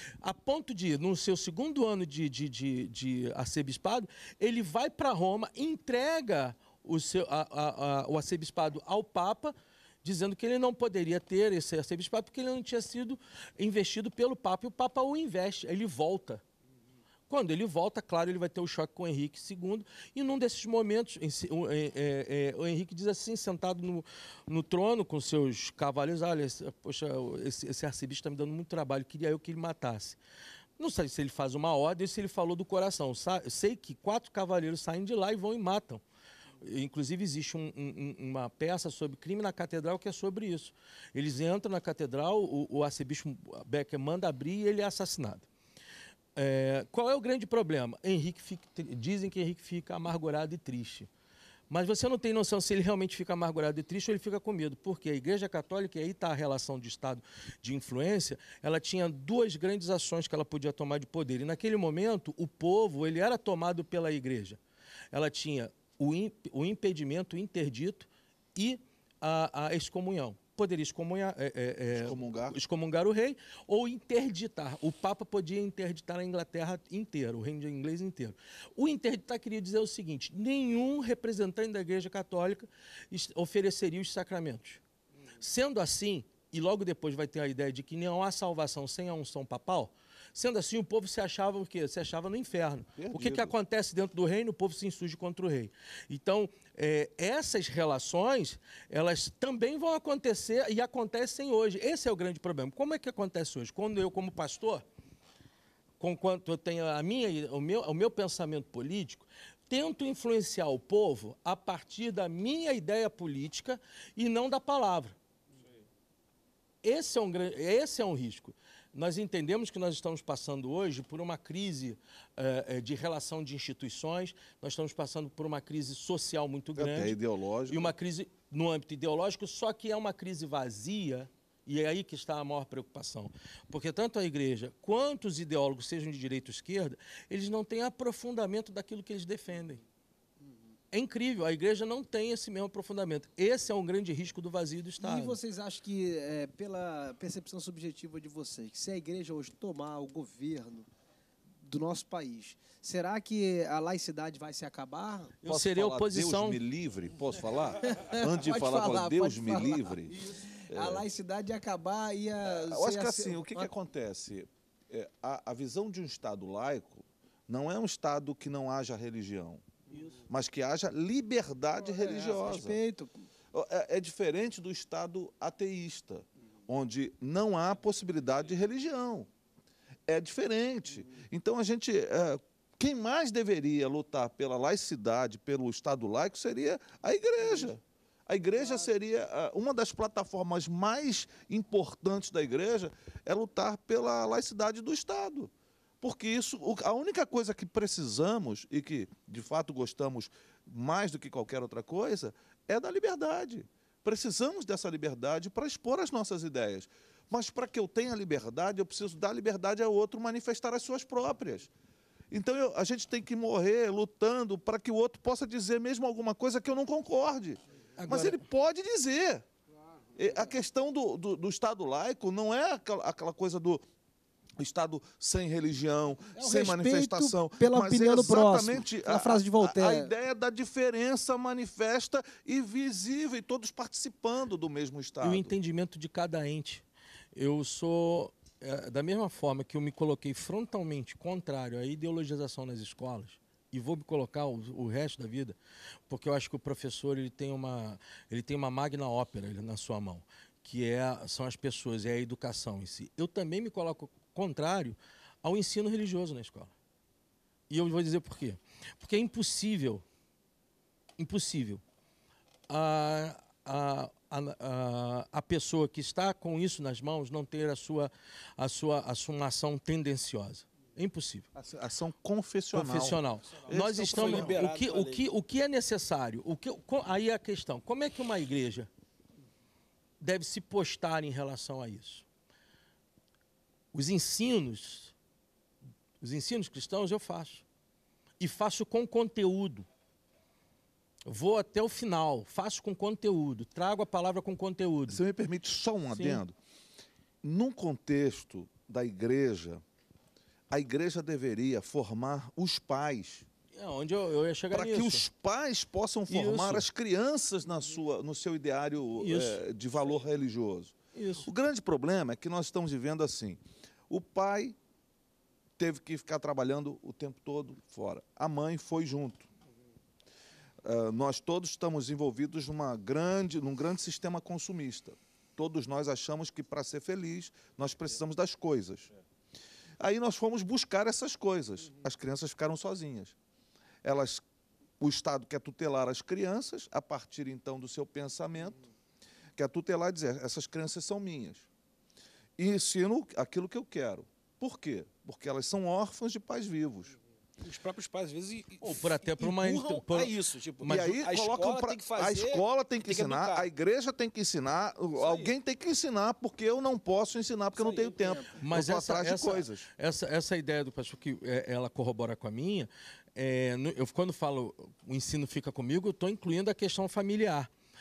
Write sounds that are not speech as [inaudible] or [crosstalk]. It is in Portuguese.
A ponto de, no seu segundo ano de, de, de, de arcebispado, ele vai para Roma, entrega o, seu, a, a, a, o arcebispado ao Papa, dizendo que ele não poderia ter esse arcebispado porque ele não tinha sido investido pelo Papa, e o Papa o investe, ele volta. Quando ele volta, claro, ele vai ter o choque com o Henrique II, e num desses momentos, é, é, é, o Henrique diz assim, sentado no, no trono com seus cavaleiros, olha, poxa, esse, esse arcebispo está me dando muito trabalho, queria eu que ele matasse. Não sei se ele faz uma ordem ou se ele falou do coração. Sei que quatro cavaleiros saem de lá e vão e matam. Inclusive, existe um, um, uma peça sobre crime na catedral que é sobre isso. Eles entram na catedral, o, o arcebispo Becker manda abrir e ele é assassinado. É, qual é o grande problema? Henrique fica, dizem que Henrique fica amargurado e triste. Mas você não tem noção se ele realmente fica amargurado e triste ou ele fica com medo. Porque a Igreja Católica, e aí está a relação de Estado de influência, ela tinha duas grandes ações que ela podia tomar de poder. E naquele momento, o povo ele era tomado pela Igreja. Ela tinha o, imp, o impedimento, o interdito e a, a excomunhão poderia excomungar, é, é, é, excomungar. excomungar. o rei ou interditar. O Papa podia interditar a Inglaterra inteira, o reino inglês inteiro. O interditar queria dizer o seguinte: nenhum representante da Igreja Católica ofereceria os sacramentos. Sendo assim, e logo depois vai ter a ideia de que não há salvação sem a unção papal, Sendo assim, o povo se achava o quê? Se achava no inferno. Perdido. O que, que acontece dentro do reino? O povo se insurge contra o rei. Então, é, essas relações, elas também vão acontecer e acontecem hoje. Esse é o grande problema. Como é que acontece hoje? Quando eu, como pastor, com quanto eu tenho a minha, o, meu, o meu pensamento político, tento influenciar o povo a partir da minha ideia política e não da palavra. Esse é um, esse é um risco. Nós entendemos que nós estamos passando hoje por uma crise uh, de relação de instituições, nós estamos passando por uma crise social muito grande. Até ideológica. E uma crise no âmbito ideológico, só que é uma crise vazia, e é aí que está a maior preocupação. Porque tanto a igreja quanto os ideólogos, sejam de direita ou esquerda, eles não têm aprofundamento daquilo que eles defendem. É incrível, a igreja não tem esse mesmo aprofundamento. Esse é um grande risco do vazio do Estado. E vocês acham que, é, pela percepção subjetiva de vocês, que se a igreja hoje tomar o governo do nosso país, será que a laicidade vai se acabar? Eu Posso seria falar, oposição. Deus me livre, posso falar? [laughs] Antes de falar, falar Deus me falar. livre. É. A laicidade acabar ia. Eu acho que assim, o que, que acontece? É, a, a visão de um Estado laico não é um Estado que não haja religião isso. mas que haja liberdade é, religiosa. Respeito. É, é diferente do Estado ateísta, onde não há possibilidade de religião. É diferente. Então a gente. É, quem mais deveria lutar pela laicidade, pelo Estado laico, seria a igreja. A igreja seria uma das plataformas mais importantes da igreja é lutar pela laicidade do Estado. Porque isso, a única coisa que precisamos e que de fato gostamos mais do que qualquer outra coisa é da liberdade. Precisamos dessa liberdade para expor as nossas ideias. Mas para que eu tenha liberdade, eu preciso dar liberdade ao outro manifestar as suas próprias. Então eu, a gente tem que morrer lutando para que o outro possa dizer mesmo alguma coisa que eu não concorde. Agora... Mas ele pode dizer. A questão do, do, do Estado laico não é aquela, aquela coisa do Estado sem religião, é sem manifestação. Pela opinião do próximo. A, frase de Voltaire. A, a, ideia da diferença manifesta e visível, e todos participando do mesmo Estado. E o entendimento de cada ente. Eu sou é, da mesma forma que eu me coloquei frontalmente contrário à ideologização nas escolas, e vou me colocar o, o, resto da vida, porque eu acho que o professor ele tem uma, ele tem uma magna ópera na sua mão, que é, são as pessoas, é a educação em si. Eu também me coloco contrário ao ensino religioso na escola. E eu vou dizer por quê. Porque é impossível, impossível, a, a, a, a, pessoa que está com isso nas mãos não ter a sua, a sua, a sua ação tendenciosa. É impossível. Ação confessional. Confessional. Nós estamos. O que, o, que, o que é necessário? O que, aí é a questão: como é que uma igreja deve se postar em relação a isso? Os ensinos, os ensinos cristãos eu faço. E faço com conteúdo. Vou até o final, faço com conteúdo, trago a palavra com conteúdo. Você me permite só um adendo? Sim. Num contexto da igreja, a igreja deveria formar os pais. É onde eu, eu ia chegar Para que os pais possam formar Isso. as crianças na sua, no seu ideário é, de valor religioso. Isso. O grande problema é que nós estamos vivendo assim. O pai teve que ficar trabalhando o tempo todo fora. A mãe foi junto. Uh, nós todos estamos envolvidos numa grande, num grande sistema consumista. Todos nós achamos que para ser feliz nós precisamos das coisas. Aí nós fomos buscar essas coisas. As crianças ficaram sozinhas. Elas, o Estado quer tutelar as crianças a partir então do seu pensamento, quer tutelar e dizer essas crianças são minhas. E ensino aquilo que eu quero. Por quê? Porque elas são órfãs de pais vivos os próprios pais às vezes ou por até por uma por, isso tipo mas e aí a escola pra, tem que fazer a escola tem que tem ensinar que a igreja tem que ensinar isso alguém aí. tem que ensinar porque eu não posso ensinar porque isso eu não tenho tempo, tempo. mas eu essa, essa, coisas essa essa ideia do pastor que é, ela corrobora com a minha é, eu quando falo o ensino fica comigo eu estou incluindo a questão familiar